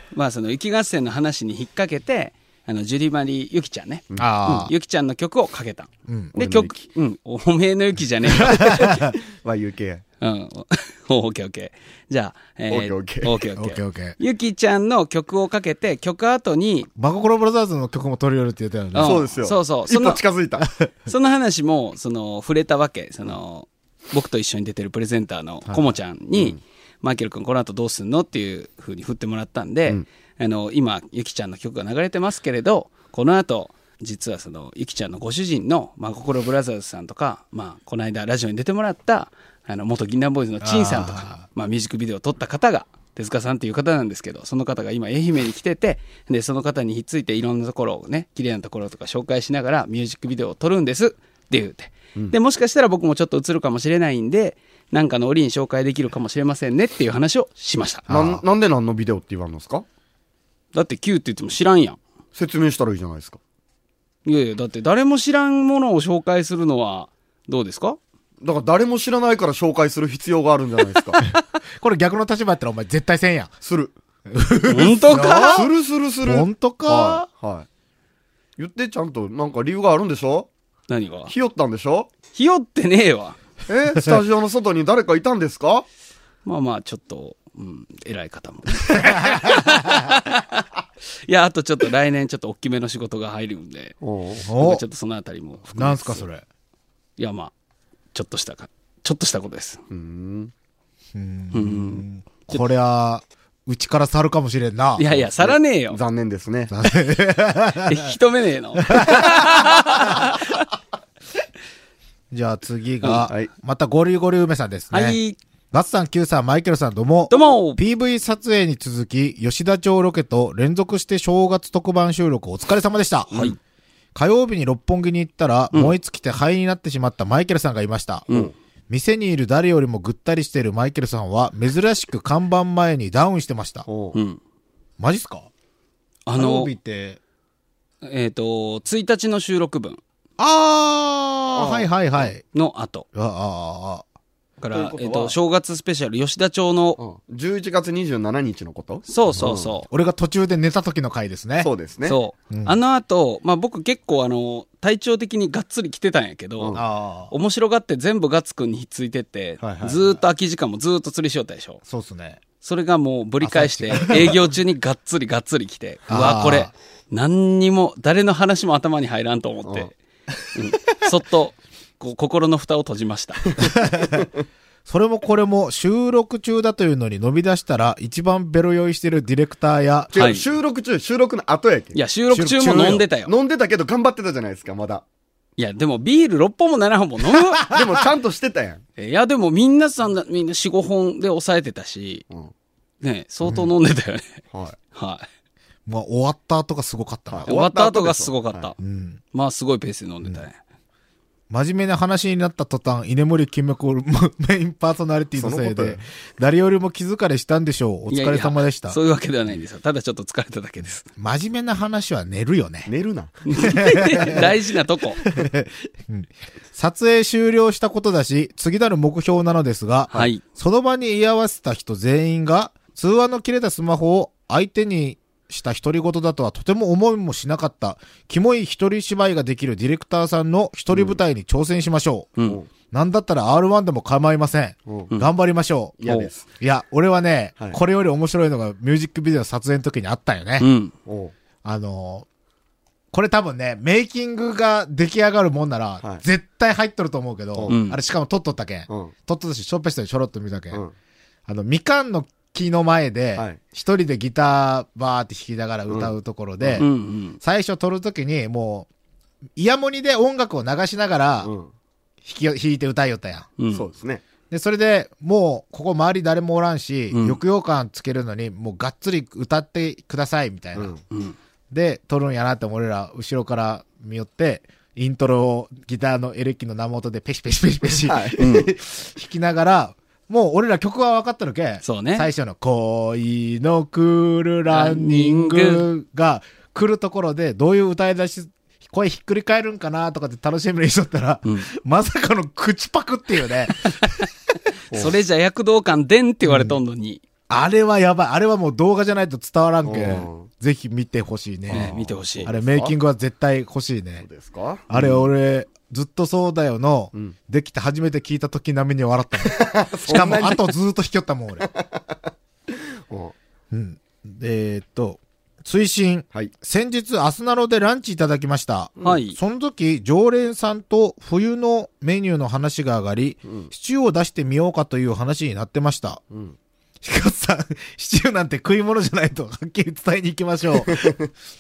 まあその雪合戦の話に引っ掛けて、あの、ジュリマリゆきちゃんね。あうんゆきちゃんの曲をかけたん。んで、曲、うん、おめえのゆきじゃねえよ。 YUK。 うん、 おオッケーオッケー。じゃあ、えオッケーオオッケーあ、オオッッケケーーオッケー。ゆきちゃんの曲をかけて、曲後に、マココロブラザーズの曲も取り寄るって言ったよね。んそうですよ。そうそう一その歩近づいた。その話も、その、触れたわけ。その、僕と一緒に出てるプレゼンターのコモちゃんに、マイケル君この後どうすんのっていうふうに振ってもらったんで、あの、今、ゆきちゃんの曲が流れてますけれど、この後、実はその、ゆきちゃんのご主人の、まあ、心ブラザーズさんとか、まあ、この間ラジオに出てもらった、あの、元銀杏ボーイズの陳さんとか、まあ、ミュージックビデオを撮った方が、手塚さんっていう方なんですけど、その方が今愛媛に来てて、で、その方にひっついていろんなところをね、綺麗なところとか紹介しながらミュージックビデオを撮るんですって言うて。で、もしかしたら僕もちょっと映るかもしれないんで、なんかの折に紹介できるかもしれませんねっていう話をしました。なん、なんで何のビデオって言わんのですかだって Q って言っても知らんやん。説明したらいいじゃないですか。いやいや、だって誰も知らんものを紹介するのはどうですかだから誰も知らないから紹介する必要があるんじゃないですか。 これ逆の立場やったらお前絶対せん やん。する。本当かするするする。本当かはい。はい。言ってちゃんと、なんか理由があるんでしょ何がひよったんでしょひよってねえわ。えスタジオの外に誰かいたんですかまあまあ、ちょっと、うん、偉い方も。 いや、あとちょっと来年ちょっと大きめの仕事が入るんで、おなんうかおちょっとそのあたりも含めなんすかそれ。いや、まあ、ちょっとしたか、ちょっとしたことです。うん。こりゃ、うちから去るかもしれんな。いやいや、さらねえよ。残念ですね。一目ね えの。じゃあ次が、うんはいまたゴリゴリ梅さんですね。はい、バツさん、キューさん、マイケルさん、どうも。どうも PV 撮影に続き、吉田町ロケと連続して正月特番収録お疲れ様でした。はい火曜日に六本木に行ったら、燃え尽きて灰になってしまったマイケルさんがいました。店にいる誰よりもぐったりしているマイケルさんは、珍しく看板前にダウンしてました。おううん。マジっすかあ火曜の日、って、えっ、と、1日の収録分あーはいはいはい。の後ああ、ああ、かというらこ、とえはっ、と、正月スペシャル、吉田町の、うん11月27日のことそうそうそう、俺が途中で寝た時の回ですね。そうですね。そう、あの後、まあ僕結構あの、体調的にがっつり来てたんやけど、ああ、面白がって全部ガッツくんにひっついてって、はいはいはいずーっと空き時間もずーっと釣りしよったでしょ。そうっすね。それがもうぶり返して、営業中にがっつりがっつり来て、うあわ、ーこれ、何にも、誰の話も頭に入らんと思って、うんそっと、こう心の蓋を閉じました。それもこれも収録中だというのに飲み出したら一番ベロ酔いしてるディレクターや、違うはい収録中、収録の後やけいや、収録中も飲んでたよ。飲んでたけど頑張ってたじゃないですか、まだ。いや、でもビール6本も7本も飲むでもちゃんとしてたやん。いや、でもみんなさんだ、みんな4、5本で抑えてたし、んね、相当飲んでたよね。はい。 はい。まあ終わった後がすごかったな。終終わわっったた後後がですしごょかった。んまあ、すごいペースで飲んでたね。真面目な話になった途端、居眠り金脈をメインパーソナリティのせいそのことでよ、誰よりも気疲れしたんでしょう。おいやい疲やれ様でした。そういうわけではないんですよ。ただちょっと疲れただ けです。真面目な話は寝るよね。寝るな。大事なとこ。撮影終了したことだし、次なる目標なのですが、はいその場に居合わせた人全員が、通話の切れたスマホを相手にした独り言だとはとても思いもしなかった、キモい一人芝居ができるディレクターさんの一人舞台に挑戦しましょう。うん。なんだったら R1 でも構いません。うん頑張りましょう。嫌です。いや、俺はね、はいこれより面白いのがミュージックビデオ撮影の時にあったよね。うん。おうあのーこれ多分ね、メイキングが出来上がるもんなら、はい絶対入っとると思うけど、うんあれしかも撮っとったけん。うん撮っとったし、ショーペストでちょろっと見たけん。うんあの、みかんの木の前ではい、一、人でギターバーって弾きながら歌うところで、うんうん。最初撮るときにもう、イヤモニで音楽を流しながらう弾んきよ、弾いて歌いよったやん。うん。そうですね。で、それでもう、ここ周り誰もおらんし、うん抑揚感つけるのに、もうがっつり歌ってください、みたいな。うんうん。で、撮るんやなって思う俺ら、後ろから見よって、イントロをギターのエレキの名元でペシペシペシペシ、は 弾きながら、もう俺ら曲は分かったのけ。そうね最初の恋の来るランニングが来るところで、どういう歌い出し、声ひっくり返るんかなとかって楽しみにしとったら、まさかの口パクっていうね。 それじゃ躍動感でんって言われとんのに、あれはやばい。あれはもう動画じゃないと伝わらんけうんん。ぜひ見てほしいねね。見てほしいあ。れメイキングは絶対欲しいそねう。ですかあれ俺、ずっとそうだよの、んできて初めて聞いた時並みに笑ったもんしかも、あとずっと弾きよったもん、俺。おううん。えーっと、追伸。はい。先日、アスナロでランチいただきました。はいその時、常連さんと冬のメニューの話が上がり、シチューを出してみようかという話になってました。んヒカスさん、 シチューなんて食い物じゃないとはっきり伝えに行きましょう。